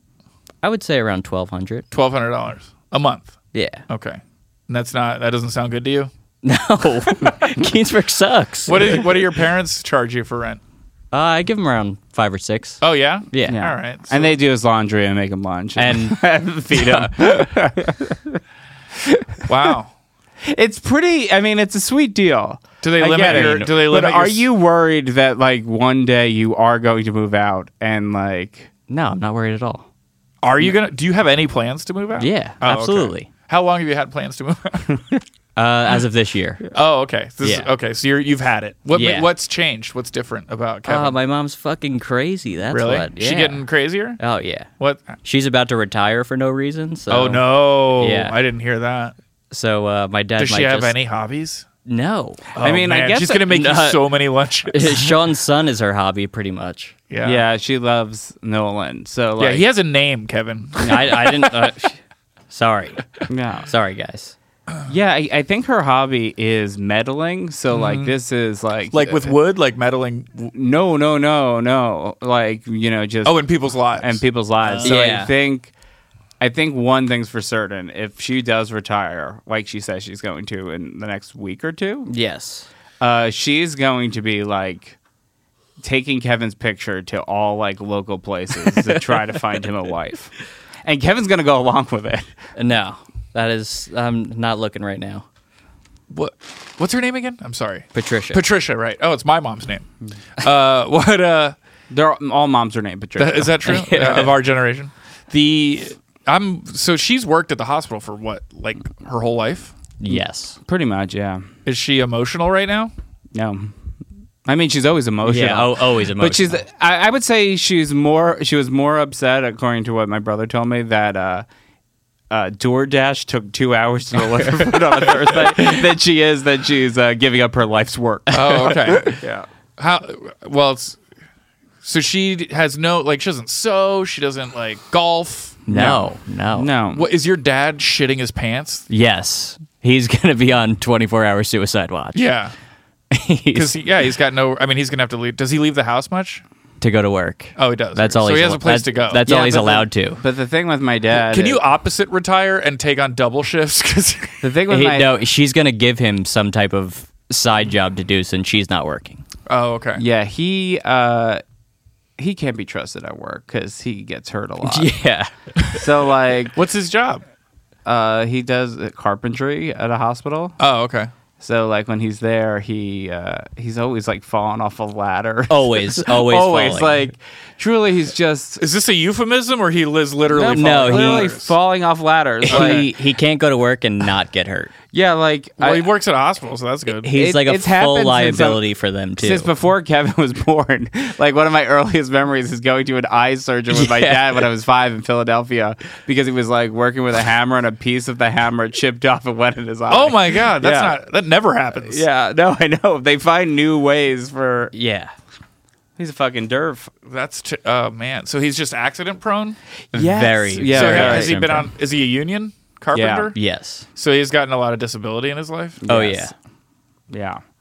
I would say around twelve hundred. Twelve hundred dollars a month. Yeah. Okay, and that's not that doesn't sound good to you. No, Keensburg Oh. sucks. What did, what do your parents charge you for rent? Uh, I give them around five or six. Oh yeah, Yeah. Yeah. All right, so- and they do his laundry and make him lunch And feed him. Wow. it's pretty. I mean, it's a sweet deal. Do they I limit get it. your- do they limit But your are s- you worried that like one day you are going to move out and like no, I'm not worried at all. Are you gonna? Do you have any plans to move out? Yeah, Oh, okay. absolutely. How long have you had plans to move out? Uh, as of this year, oh, okay. This is- Yeah. okay, so you're, you've had it. What ma- Yeah. what's changed? What's different about Kevin? uh, my mom's fucking crazy. That's really? what. She yeah. getting crazier? Oh yeah. What? She's about to retire for no reason. So. Oh no! Yeah. I didn't hear that. So uh, my dad. Does might she have just- any hobbies? Oh, No. I mean, I man, guess she's gonna make you not- so many lunches. Sean's son is her hobby, pretty much. Yeah. yeah, she loves Nolan. So Yeah, like he has a name, Kevin. I, I didn't. Uh, sorry, yeah. sorry, guys. Yeah, I, I think her hobby is meddling. So like this is like like with wood, like meddling. no no no no like you know just Oh, in people's lives. and people's Uh, lives. So I Yeah. think I think one thing's for certain: if she does retire, like she says she's going to in the next week or two, Yes. uh, she's going to be like taking Kevin's picture to all like local places to try to find him a wife. And Kevin's gonna go along with it. No, that is. I'm not looking right now. What? What's her name again? I'm sorry. Patricia. Mm. Patricia, right? Oh, it's my mom's name. Uh, what? Uh, They're all, all moms are named Patricia. That- Is that true? Uh, of our generation? The I'm so she's worked at the hospital for what, like her whole life? yes. Pretty much, yeah. Is she emotional right now? No. I mean, she's always emotional. Yeah. al- always emotional. But she's, I, I would say she's more, she was more upset, according to what my brother told me, that uh, uh, DoorDash took two hours to deliver food on a Thursday than she is that she's uh, giving up her life's work. Uh, Oh, okay. yeah. How? Well, it's so she has no like she doesn't sew. She doesn't like golf. no, no, No. What is your dad shitting his pants? Yes, he's gonna be on 24-hour suicide watch. Yeah. He's- Because yeah, he's got no. I mean, he's gonna have to leave. Does he leave the house much? to go to work. Oh, he does. That's all. So he's he has a al- place that- to go. That's Yeah, all he's but the- allowed to. But the thing with my dad. Can you is- opposite retire and take on double shifts? Because The thing with He, my. no, she's gonna give him some type of side job to do since she's not working. oh, okay. Yeah, he, uh, he can't be trusted at work because he gets hurt a lot. Yeah. So, like, What's his job? uh, he does carpentry at a hospital. Oh, okay. So like when he's there, he uh, he's always like falling off a ladder. Always, always, falling. like truly, he's just Is this a euphemism or he lives literally? No, falling he- off literally ladders? falling off ladders. he Like, he can't go to work and not get hurt. yeah, like Well, I- he works at a hospital, so that's good. He's It- like a it's happened full since liability for them too. since before Kevin was born. Like one of my earliest memories is going to an eye surgeon with my Yeah. dad when I was five in Philadelphia because he was like working with a hammer and a piece of the hammer chipped off and went in his eye. oh my god, that's Yeah. not that never happens. Yeah, no, I know. They find new ways for. yeah. He's a fucking derf. that's t- oh man. So he's just accident prone. Yes. Very, Yeah. so very ha- yeah. has he been on? accident-prone. Is he a union carpenter? Yes. So he's gotten a lot of disability in his life. Oh Yes. yeah.